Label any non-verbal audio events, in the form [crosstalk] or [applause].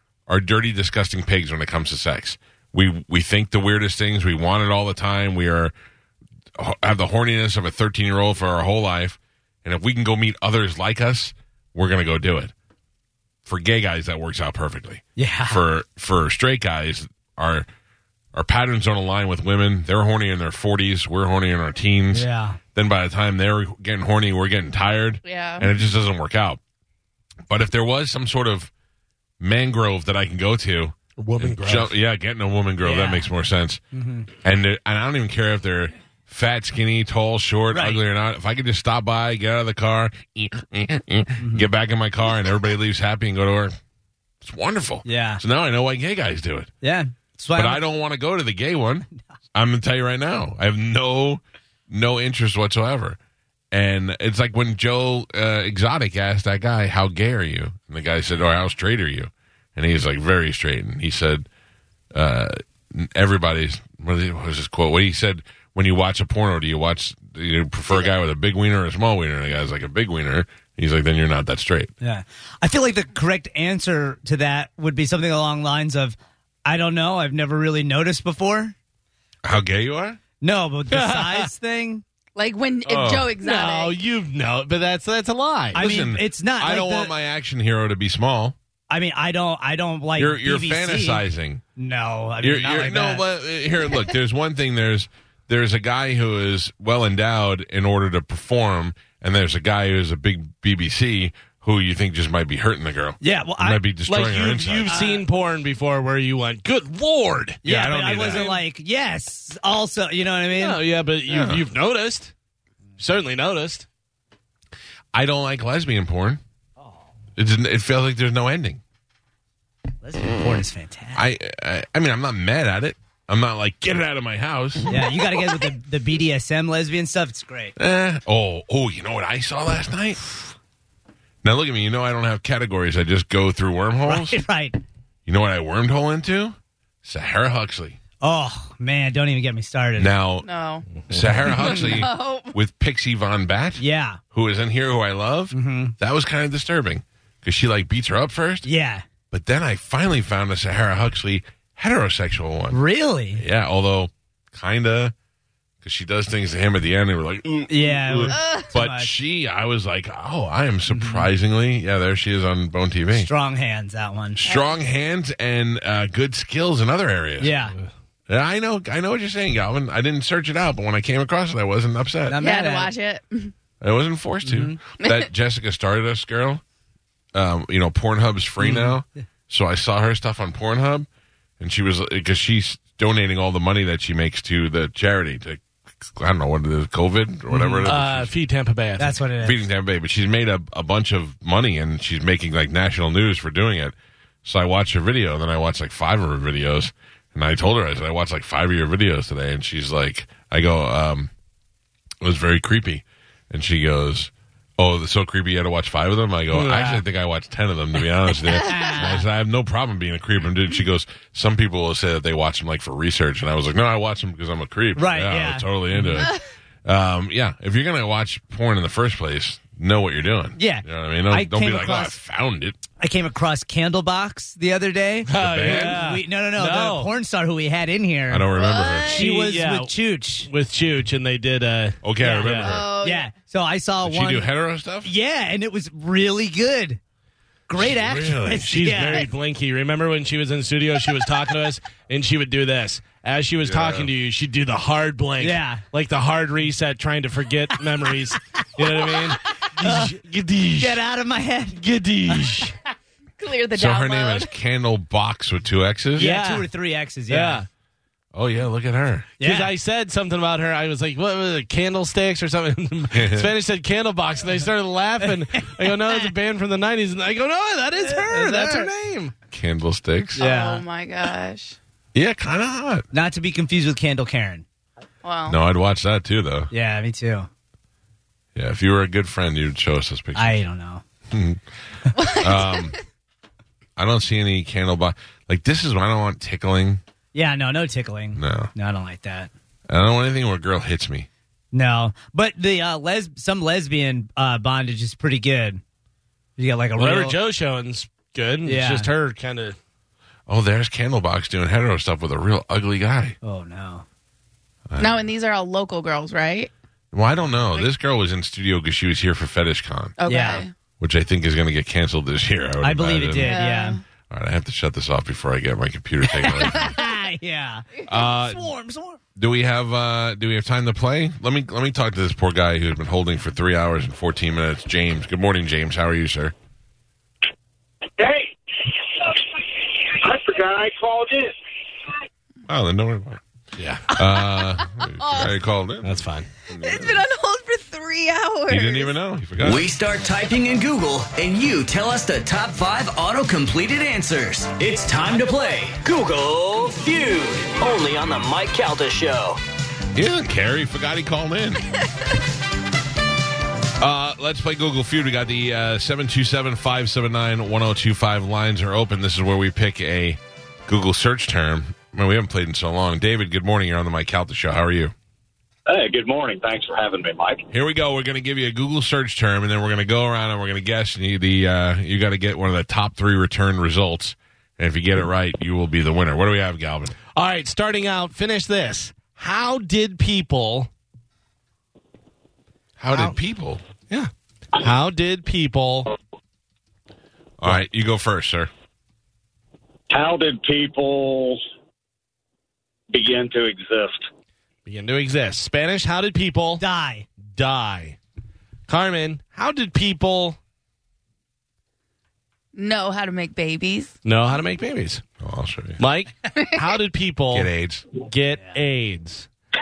are dirty, disgusting pigs when it comes to sex. We we think the weirdest things. We want it all the time. We are have the horniness of a 13 year old for our whole life. And if we can go meet others like us, we're going to go do it. For gay guys, that works out perfectly. Yeah. For for straight guys, our our patterns don't align with women. They're horny in their 40s. We're horny in our teens. Yeah. Then by the time they're getting horny, we're getting tired. Yeah. And it just doesn't work out. But if there was some sort of mangrove that I can go to, Woman and growth. jump- yeah, getting a woman grove that Yeah. makes more sense. And uh, and I don't even care if they're fat, skinny, tall, short, Right. ugly or not. If I could just stop by, get out of the car, eh, Mm-hmm. get back in my car, and everybody leaves happy and go to work, it's wonderful. Yeah. So now I know why gay guys do it, Yeah. That's why but I'm- I don't want to go to the gay [laughs] one. I'm gonna tell you right now, I have no no interest whatsoever. And it's like when Joe uh, Exotic asked that guy, "How gay are you?" and the guy said, "Or how straight are you?" And he's like, "Very straight." And he said, uh, everybody's what is- what was his quote? What he said when you watch a porno, do you watch do you prefer a guy with a big wiener or a small wiener? And the guy's like a big wiener. He's like, then you're not that straight. Yeah. I feel like the correct answer to that would be something along the lines of I don't know, I've never really noticed before. How gay you are? No, [laughs] but the size thing. Like when if Oh. Joe no, Exotic. you know, but that's that's a lie. I mean, it's not. I like don't the- want my action hero to be small. I mean, I don't. I don't like. You're you're BBC. fantasizing. No, I mean, You're, not you're- like no, that. but uh, here, look. There's one thing. There's there's a guy who is well endowed in order to perform, and there's a guy who's a big BBC who you think just might be hurting the girl. Yeah, well, I- might be destroying like her you've, insides. you've seen porn before where you went, good lord. Yeah, yeah, I don't but I need that. wasn't like yes. Also, you know what I mean? No, yeah, but you, Yeah. you've noticed. Certainly noticed. I don't like lesbian porn. Oh. It didn't, it feels like there's no ending. Lesbian porn is fantastic. I, I I mean I'm not mad at it. I'm not like get it out of my house. Yeah, you got to get with the, the BDSM lesbian stuff. [laughs] It's great. Eh. Oh oh, you know what I saw last night? Now look at me. You know I don't have categories. I just go through wormholes. Right, [laughs] right. You know what I wormed hole into? Sahara Huxley. Oh man, don't even get me started. Now No. Mm. Oh. Sahara Huxley No. with Pixie Von Bat, Yeah, who is in here, who I love. That was kind of disturbing because she like beats her up first, yeah. but then I finally found a Sahara Huxley heterosexual one. Really? Yeah, although kinda, because she does things to him at the end. They were like, ooh, Yeah. ooh. we're- but much. she, I was like, oh, I am surprisingly, yeah, there she is on Bone TV. Strong hands. That one. Strong hands and uh, good skills in other areas. Yeah. Yeah, I know, I know what you're saying, Galvin. I didn't search it out, but when I came across it, I wasn't upset. Not Mm-hmm. yeah, mad to at watch it. [laughs] I wasn't forced to. [laughs] that Jessica Stardust girl, um, you know, Pornhub's Mm-hmm. free now, so I saw her stuff on uh, Pornhub, and she was because she's donating all the money that she makes to the charity to I don't know what it is, COVID or whatever it Mm-hmm. Uh, is. feed Tampa Bay. I think. That's what it is. Feeding Tampa Bay, but she's made a, a bunch of money and she's making like national news for doing it. So I watched her video, and then I watched like five of her videos, and I told her I said I watched like five of your videos today, and she's like, I go, um, it was very creepy, and she goes. Oh, it's so creepy! You had to watch five of them. I go. Actually, I think I watched ten of them to be honest. [laughs] With you. And I said I have no problem being a creep. And dude, she goes. Some people will say that they watch them like for research, and I was like, no, I watch them because I'm a creep. Right, Yeah, I'm yeah. totally [laughs] into it. Um, yeah, if you're gonna watch porn in the first place, know what you're doing. Yeah. you know what I mean. Don't, I don't be came like, oh, I across- found it. I came across Candlebox the other day. Oh, band? yeah. We, no, no, no, No. The porn star who we had in here. I don't remember her. What? She was Yeah. with Chooch. with Chooch, and they did. Uh, Okay, I remember yeah. her. Oh, Yeah. So I saw Did one. she do hetero stuff? yeah, and it was really good. Great actress. [laughs] She's yeah. very blinky. Remember when she was in studio, she was talking to us, and she would do this. As she was talking to you, she'd do the hard blank. Yeah. Like the hard reset, trying to forget memories. You know what I mean? Gadish. Get out of my head. Gadish. Clear the So download. her name is Candle Box with two X's. Yeah. Two or three X's. Yeah. Yeah. Oh yeah, look at her. Because Yeah. I said something about her. I was like, what was it, candlesticks or something? [laughs] Spanish said candlebox, and they started laughing. I go, no, that's a band from the 90s. And I go, no, that is her. That's her name. Candlesticks. Oh my gosh. yeah, kind of hot. Not to be confused with Candle Karen. Wow. No, I'd watch that too, though. Yeah, me too. Yeah, if you were a good friend, you'd show us this picture. I, I don't know. don't see any candle box. Like this is when I don't want tickling. Yeah, no, no tickling. No, No, I don't like that. I don't want anything where a girl hits me. No, but the uh, les some lesbian uh, bondage is pretty good. You got like a Whatever real- Joe showing's good. It's Yeah. just her kind of. Oh, there's Candlebox doing hetero stuff with a real ugly guy. Oh no, No, and these are all local girls, right? Well, I don't know. This girl was in studio because she was here for Fetish Con, Okay. Yeah. which I think is going to get canceled this year. I, would I believe it imagine. did. Yeah, All right, I have to shut this off before I get my computer taken away. from me. [laughs] Ah, yeah. Uh, swarm, swarm. Do we have uh, Do we have time to play? Let me Let me talk to this poor guy who's been holding for three hours and fourteen minutes. James, good morning, James. How are you, sir? Hey, I forgot I called in. Oh, then don't worry about it. Yeah. Uh, [laughs] I called in. That's fine. It's been on hold for three hours. He didn't even know. He forgot. We start typing in Google, and you tell us the top five auto completed answers. It's time to play Google Feud, only on the Mike Calta Show. He doesn't care. He forgot he called in. uh, let's play Google Feud. We got the uh, 727 579 1025 lines are open. This is where we pick a Google search term. Man, we haven't played in so long. David, good morning. You're on the Mike Calta show. How are you? Hey, good morning. Thanks for having me, Mike. Here we go. We're going to give you a Google search term, and then we're going to go around and we're going to guess. And you, the uh, you got to get one of the top three return results. And if you get it right, you will be the winner. What do we have, Galvin? All right, starting out, finish this. How did people How did people? Yeah. how did people All right, you go first, sir. How did people begin to exist? begin to exist? Spanish, how did people Die. die? Carmen, how did people Know how to make babies. know how to make babies? Oh, I'll show you. Mike, how did [laughs] people Get AIDS. get AIDS?